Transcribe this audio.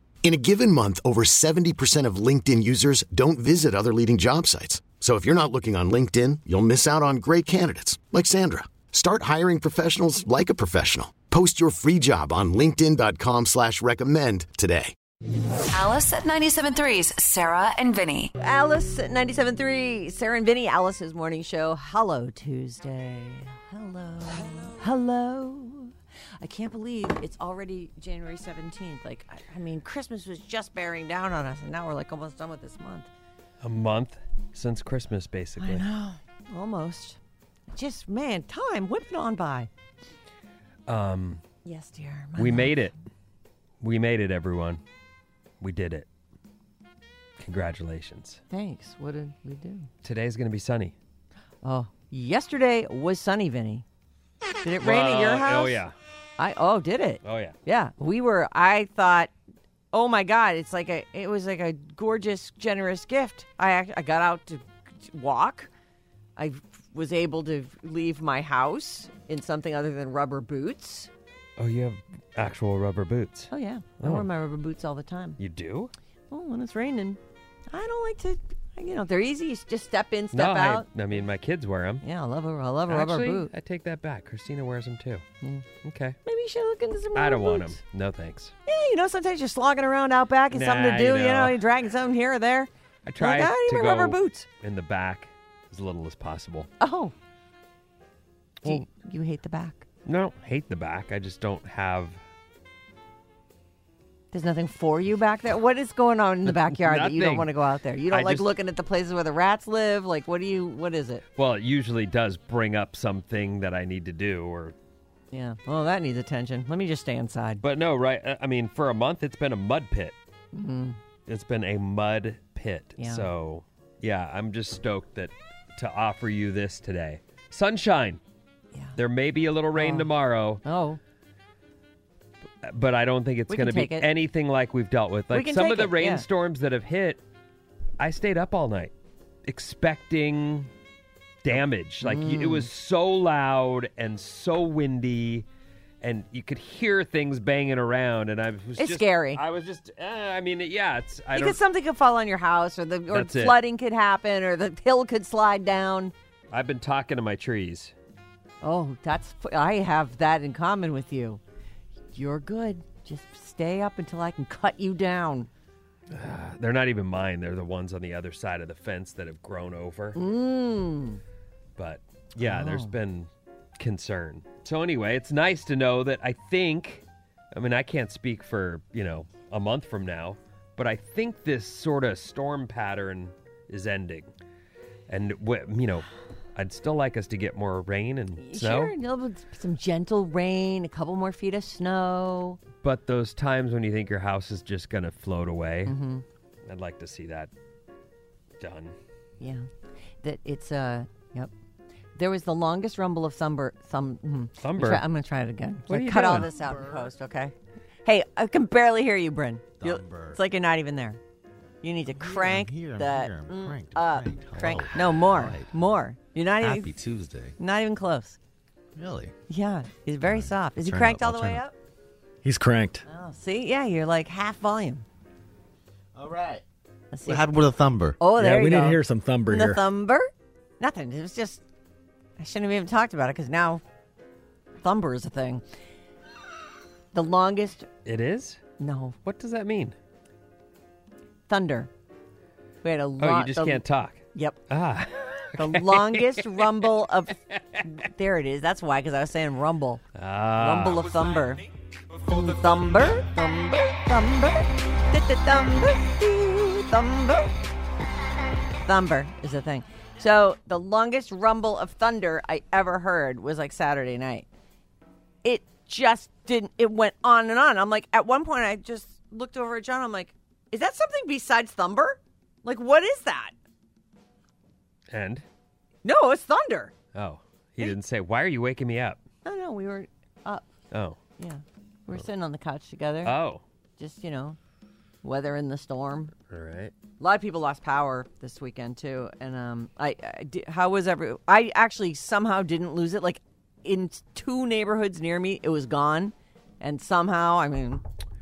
In a given month, over 70% of LinkedIn users don't visit other leading job sites. So if you're not looking on LinkedIn, you'll miss out on great candidates like Sandra. Start hiring professionals like a professional. Post your free job on linkedin.com slash recommend today. Alice at 97.3's Sarah and Vinny. Alice at 97.3, Sarah and Vinny, Alice's morning show. Hello, Tuesday. Hello. Hello. I can't believe it's already January 17th. Like, I, I mean, Christmas was just bearing down on us, and now we're like almost done with this month. a month since Christmas, basically. know. Almost. Just, man, time whipping on by. Um, Yes, dear. we made it. We made it, everyone. We did it. Congratulations. Thanks. What did we do? Today's going to be sunny. Oh, yesterday was sunny, Vinny. Did it rain at your Well, house? Oh yeah. I Oh, did it? Oh yeah. Yeah, we were. I thought, oh my god, it's like a. It was like a gorgeous, generous gift. I act- I got out to walk. I was able to leave my house in something other than rubber boots. Oh, you have actual rubber boots. Oh yeah, I Oh. wear my rubber boots all the time. You do? Oh, when it's raining, I don't like to. You know, they're easy. You just step in, no, step out. I, I mean my kids wear them. Yeah, I love a. I love a Actually, rubber boot. I take that back. Christina wears them too. Okay. Maybe you should look into some. Rubber I don't want them. boots. No thanks. Yeah, you know, sometimes you're slogging around out back and something to Nah, do. you You know, know. you're dragging something here or there. I You're tried like, I need to my go rubber boots. in the back as little as possible. Oh. Do Well- you, you hate the back. No, I don't hate the back. I just don't have There's nothing for you back there. What is going on in the backyard that you don't Nothing. want to go out there? You don't I like just- looking at the places where the rats live. Like, what do you? What is it? Well, it usually does bring up something that I need to do or Yeah. Oh, that needs attention. Let me just stay inside. but no, right? I- I mean, for a month it's been a mud pit. It's been a mud pit. Mm-hmm. Yeah. So, yeah, I'm just stoked that to offer you this today. Sunshine. Yeah. There may be a little rain tomorrow, Oh, but I don't think it's We going to can be take it. anything like we've dealt with. We Like can some take of the it, yeah. rainstorms that have hit, I stayed up all night expecting damage. Like y it Mm. was so loud and so windy. And you could hear things banging around, and I was It's just- scary. I was just, uh, I mean, yeah, it's. I because don't, something could fall on your house, or the or That's it. flooding could happen, or the hill could slide down. I've been talking to my trees. Oh, that's. f- I have that in common with you. You're good. Just stay up until I can cut you down. They're not even mine. They're the ones on the other side of the fence that have grown over. Hmm. But yeah, there's been concern. So anyway, it's nice to know that I think I mean, I can't speak for, you know, a month from now, but I think this sort of storm pattern is ending. And wh- you know, I'd still like us to get more rain and snow. Sure, a little bit- some gentle rain, a couple more feet of snow. But those times when you think your house is just going to float away, I'd like to see that done. Yeah, that it's uh, yep. There was the longest rumble of thumber, thum, mm. Thumber? I'm, try- I'm gonna try it again. What I are you cut all doing? this out in post, okay? Hey, I can barely hear you, Bryn. You- Thumber. It's like you're not even there. You need to crank here, I'm that here, I'm mm cranked, I'm up, cranked. crank. Hello. No more, Right. more. You're not Happy even, Tuesday. not even close. Really? Yeah, he's very soft. Is he turn it cranked up, all the I'll way turn it up? He's cranked. Oh, see, yeah, you're like half volume. All right. Let's see. What happened with a thumber? Oh, there yeah, you we go. need to hear some thumber the here. thumber? Nothing. It was just I shouldn't have even talked about it because now thumber is a thing. The longest It is? no What does that mean? thunder. We had a Oh, lot. you just the- can't talk. Yep. Ah, The longest rumble of. There it is. That's why, because I was saying rumble. Ah, rumble of Thumber. Thumber, Thumber, Thumber. Thumber, Thumber. Thumber is the thing. So the longest rumble of thunder I ever heard was like Saturday night. It just didn't. It went on and on. I'm like, at one point, I just looked over at John. I'm like, is that something besides Thumber? Like, what is that? and No, it's thunder. oh, he didn't say. Why are you waking me up? No, no, we were up. Oh, Yeah, we were sitting on the couch together. oh, just you know, weathering the storm. all right. A lot of people lost power this weekend too, and um, I, I di- how was every? I actually somehow didn't lose it. Like in two neighborhoods near me, it was gone, and somehow, I mean,